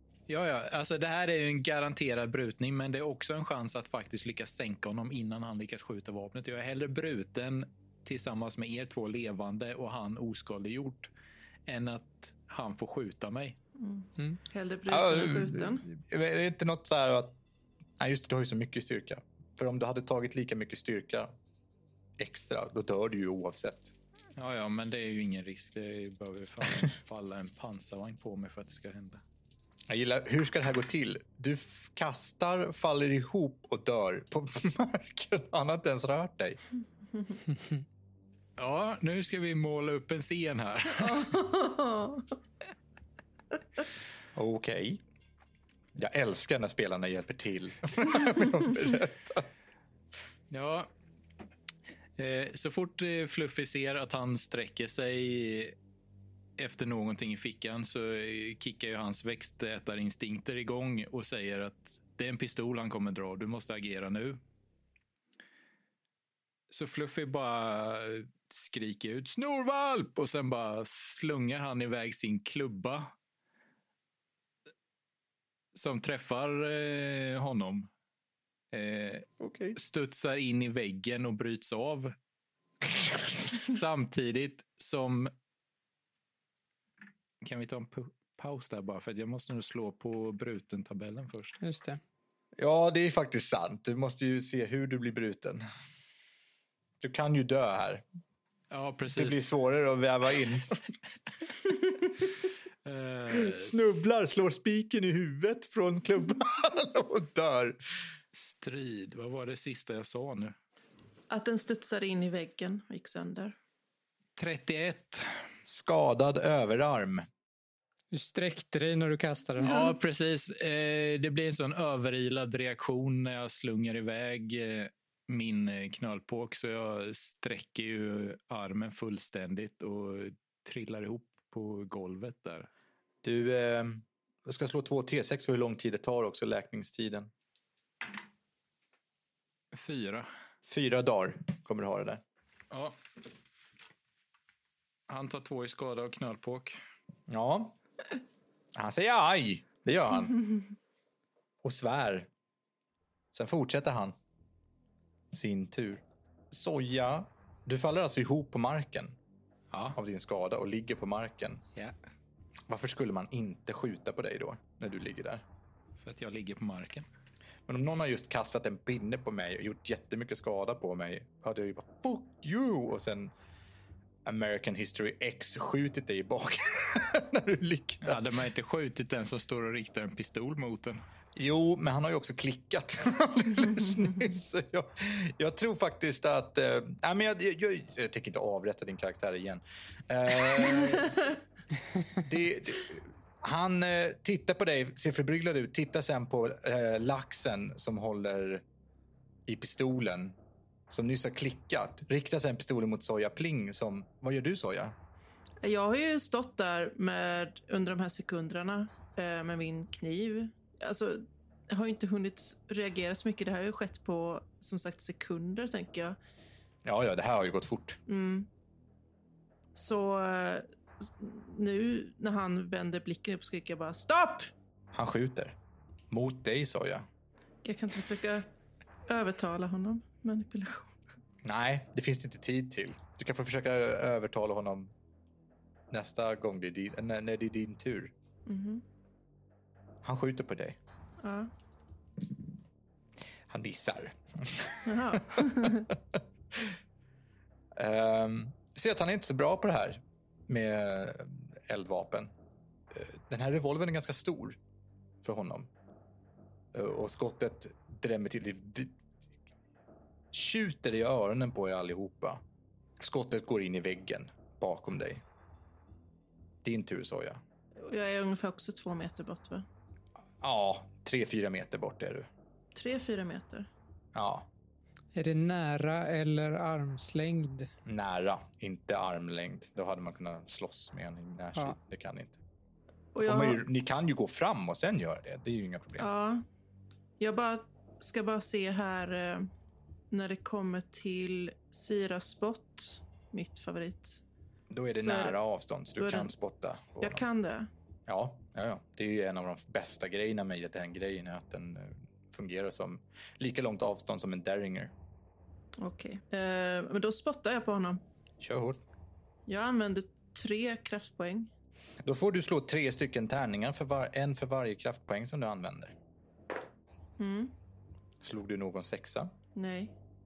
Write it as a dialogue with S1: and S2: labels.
S1: Ja, ja. Alltså, det här är ju en garanterad brutning, men det är också en chans att faktiskt lyckas sänka honom innan han lyckas skjuta vapnet. Jag är hellre bruten tillsammans med er två levande och han oskadliggjort än att han får skjuta mig.
S2: Hellre bruten än skjuten.
S3: Är det inte något så här att... Nej, just det, du har ju så mycket styrka. För om du hade tagit lika mycket styrka extra, då dör du ju oavsett.
S1: Ja, ja, men det är ju ingen risk. Det behöver fan falla en pansarvagn på mig för att det ska hända.
S3: Jag gillar, hur ska det här gå till? Du f- kastar, faller ihop och dör på marken. Han har inte ens rört dig.
S1: Ja, nu ska vi måla upp en scen här.
S3: Okej. Jag älskar när spelarna hjälper till.
S1: Ja. Eh, Så fort eh, Fluffy ser att han sträcker sig efter någonting i fickan så eh, kickar ju hans växtätarinstinkter igång och säger att det är en pistol han kommer dra. Du måste agera nu. Så Fluffy bara skriker ut snorvalp och sen bara slungar han iväg sin klubba. Som träffar eh, honom. Eh,
S3: Okej.
S1: studsar in i väggen och bryts av. Samtidigt som... Kan vi ta en pu- paus där bara? För att jag måste nog slå på bruten-tabellen först.
S4: Just det.
S3: Ja, det är faktiskt sant. Du måste ju se hur du blir bruten. Du kan ju dö här.
S1: Ja,
S3: Det blir
S1: precis.
S3: svårare att väva in.
S1: Eh,
S3: Snubblar, slår spiken i huvudet från klubban och dör.
S1: strid. Vad var det sista jag sa nu?
S2: Att den studsade in i väggen och gick sönder.
S1: 31.
S3: Skadad överarm.
S4: Du sträckte dig när du kastade den.
S1: Ja, precis. Eh, Det blir en sån överilad reaktion när jag slungar iväg eh, min eh, knölpåk. Så jag sträcker ju armen fullständigt och trillar ihop på golvet där.
S3: Du eh, jag ska slå 2 T6 för hur lång tid det tar också, läkningstiden.
S1: Fyra.
S3: Fyra dagar kommer du ha det där.
S1: Ja. Han tar två i skada av knölpåk.
S3: Ja. Han säger aj. Det gör han. Och svär. Sen fortsätter han. Sin tur. Soja. Du faller alltså ihop på marken
S1: Ja.
S3: av din skada och ligger på marken.
S1: ja.
S3: Varför skulle man inte skjuta på dig då? När du ligger där.
S1: För att jag ligger på marken.
S3: Men om någon har just kastat en pinne på mig och gjort jättemycket skada på mig hade jag ju bara “fuck you” och sen American History X skjutit dig i baken när du ligger där.
S1: Hade man inte skjutit den som står och riktar en pistol mot den.
S3: Jo, men han har ju också klickat alldeles nyss. Så Jag, jag tror faktiskt att... Eh, nej, men jag, jag, jag, jag tänker inte avrätta din karaktär igen. Eh, det, det, han eh, tittar på dig, ser förbryllad ut, tittar sen på eh, laxen som håller i pistolen som nyss har klickat. Riktar sen pistolen mot Soja Pling som... Vad gör du, Soja?
S2: Jag har ju stått där med, under de här sekunderna eh, med min kniv. Alltså, jag har ju inte hunnit reagera så mycket. Det här har ju skett på som sagt sekunder, tänker jag.
S3: Ja, ja, det här har ju gått fort.
S2: Mm. Så eh, s- nu när han vänder blicken upp skriker jag bara stopp!
S3: Han skjuter. Mot dig, Soja.
S2: Jag kan inte försöka övertala honom. Manipulation.
S3: Nej, det finns det inte tid till. Du kan få försöka ö- övertala honom nästa gång det är din, när, när det är din tur.
S2: Mhm.
S3: Han skjuter på dig.
S2: Ja.
S3: Han missar.
S2: Jaha.
S3: Ehm, du ser att han är inte så bra på det här med eldvapen. Eh, Den här revolvern är ganska stor för honom. Eh, Och skottet drämmer till. Det vi- tjuter i öronen på er allihopa. Skottet går in i väggen bakom dig. Din tur, sa jag.
S2: Och Jag är ungefär också två meter bort, va?
S3: Ja, tre, fyra meter bort är du.
S2: Tre, fyra meter.
S3: Ja,
S4: Är det nära eller armslängd?
S3: nära, inte armlängd. Då hade man kunnat slåss med en i närstrid.
S4: Ja.
S3: Det kan ni inte.
S2: Och
S3: Får
S2: jag,
S3: man ju, ni kan ju gå fram och sen göra det. Det är ju inga problem.
S2: ja, jag bara, ska bara se här eh, när det kommer till syraspott, mitt favorit.
S3: Då är det
S2: så är
S3: nära
S2: det-
S3: avstånd, så
S2: då
S3: du
S2: är det-
S3: kan spotta. på
S2: Jag
S3: honom.
S2: kan det.
S3: Ja, ja, ja, det är ju en av de bästa grejerna med den grejen. är Att den eh, fungerar som lika långt avstånd som en derringer.
S2: Okej. Eh, men då spottar jag på honom.
S3: Kör hårt.
S2: Jag använder tre kraftpoäng
S3: Då får du slå tre stycken tärningar, för var, en för varje kraftpoäng som du använder.
S2: Mm.
S3: Slog du någon sexa,
S2: Nej.